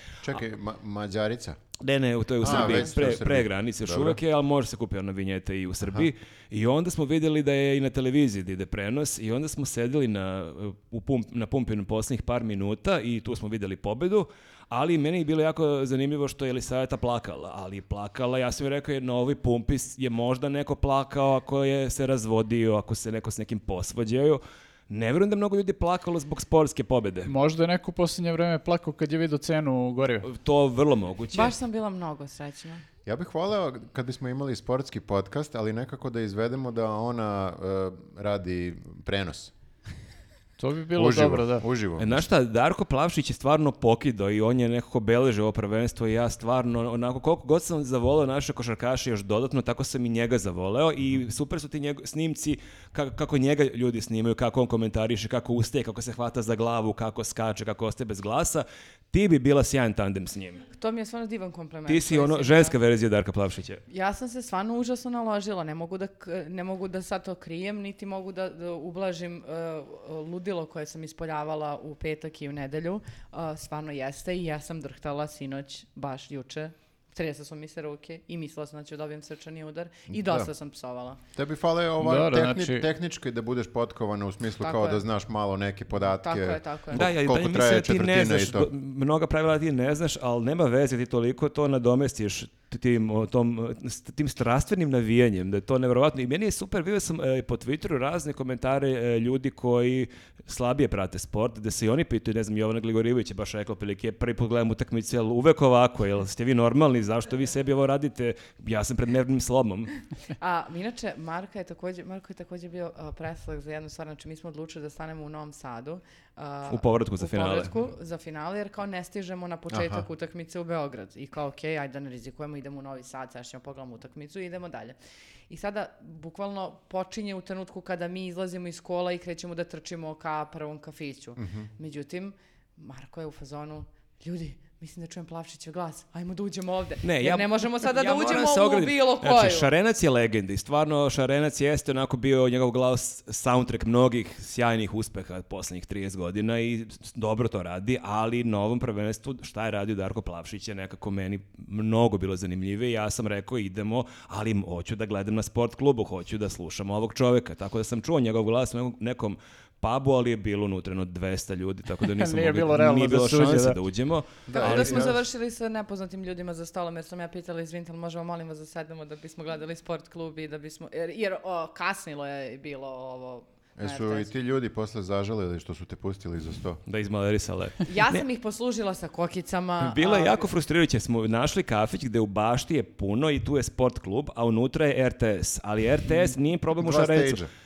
Čekaj, ma Mađarica. Ne, ne, to je u A, Srbiji, već ste u pre, Srbiji. pre granice, još Dobro. uvek je, ali može se kupiti ona vinjeta i u Srbiji. I onda smo vidjeli da je i na televiziji da ide prenos i onda smo sedeli na, uh, u pump, na pumpinu posljednjih par minuta i tu smo vidjeli pobedu, ali meni je bilo jako zanimljivo što je Elisaveta plakala, ali je plakala, ja sam joj rekao, je, na ovoj pumpi s- je možda neko plakao ako je se razvodio, ako se neko s nekim posvađao. Ne vjerujem da je mnogo ljudi plakalo zbog sportske pobede. Možda je neko u posljednje vreme plakao kad je vidio cenu goriva. To vrlo moguće. Baš sam bila mnogo srećna. Ja bih voleo kad bismo imali sportski podcast, ali nekako da izvedemo da ona e, radi prenos. To bi bilo uživo, dobro, da. Uživo. E, Znaš šta, Darko Plavšić je stvarno pokidao i on je nekako beležio ovo prvenstvo i ja stvarno, onako koliko god sam zavoleo naše košarkaše još dodatno, tako sam i njega zavoleo i super su ti njego, snimci kako, kako njega ljudi snimaju, kako on komentariše, kako ustaje, kako se hvata za glavu, kako skače, kako ostaje bez glasa. Ti bi bila sjajan tandem s njim. To mi je stvarno divan kompliment. Ti si koji ono, mi ženska dao. verzija Darka Plavšića. Ja sam se stvarno užasno naložila, ne mogu da, k- ne mogu da sad to krijem, niti mogu da, da ublažim e, ludilo koje sam ispoljavala u petak i u nedelju. E, stvarno jeste i ja sam drhtala sinoć, baš juče. Tresa su mi se ruke i mislila sam da ću dobijem srčani udar i Da. dosta sam psovala. Tebi fale ova Da, da, tehni- znači- tehnički da budeš potkovana u smislu Tako kao je. da znaš malo neke podatke. Tako je, tako je. Da, ja i Koliko dalje mislim traje da ti ne četvrtina i znaš, to. do- mnoga pravila ti ne znaš, ali nema veze, ti toliko to nadomestiš t- tim, o, tom, e, st- tim strastvenim navijanjem, da je to nevjerovatno. I meni je super, vidio sam e, po Twitteru razne komentare e, ljudi koji slabije prate sport, da se i oni pitaju, ne znam, Jovana Gligorijević je baš rekla, prilike, prvi put gledam utakmice, ali uvek ovako, jel ste vi normalni, zašto vi sebi ovo radite? Ja sam pred nervnim slomom. A inače, Marka je također, Marko je također bio uh, preslak za jednu stvar, znači mi smo odlučili da stanemo u Novom Sadu. uh, U povratku za finale. U povratku za finale, jer kao ne stižemo na početak Aha. utakmice u Beograd. I kao, okej, ajde da ne rizikujemo, idemo u Novi Sad, sad ćemo pogledamo utakmicu i idemo dalje. I sada, bukvalno, počinje u trenutku kada mi izlazimo iz kola i krećemo da trčimo ka prvom kafiću. Mhm. Međutim, Marko je u fazonu, ljudi, mislim da čujem Plavšićev glas, ajmo da uđemo ovde. jer ne možemo sada da ja moram uđemo se u ogradim. bilo koju. Znači, Šarenac je legenda i stvarno Šarenac jeste onako bio njegov glas soundtrack mnogih sjajnih uspeha posljednjih 30 godina i s- dobro to radi, ali na ovom prvenstvu šta je radio Darko Plavšić je nekako meni mnogo bilo zanimljivije. Ja sam rekao idemo, ali m- hoću da gledam na sport klubu, hoću da slušam ovog čoveka. Tako da sam čuo njegov glas u nekom- nekom pubu, ali je bilo unutra jedno 200 ljudi, tako da nisam Nije mogao- bilo realno nije da bilo se uđe, šanse da. da uđemo. Da, Onda ali- smo završili sa nepoznatim ljudima za stolom, jer sam ja pitala, izvinite, ali možemo molim vas da sedemo da bismo gledali sport klub i da bismo, jer, jer, o, kasnilo je bilo ovo. na Jesu i RTS-u. ti ljudi posle zažalili što su te pustili za sto? Da izmalerisale. Ja sam ih poslužila sa kokicama. Bilo je a- jako frustrirajuće, smo našli kafić gde u bašti je puno i tu je sport klub, a unutra je RTS, ali RTS nije problem u Dva šarencu. stage-a.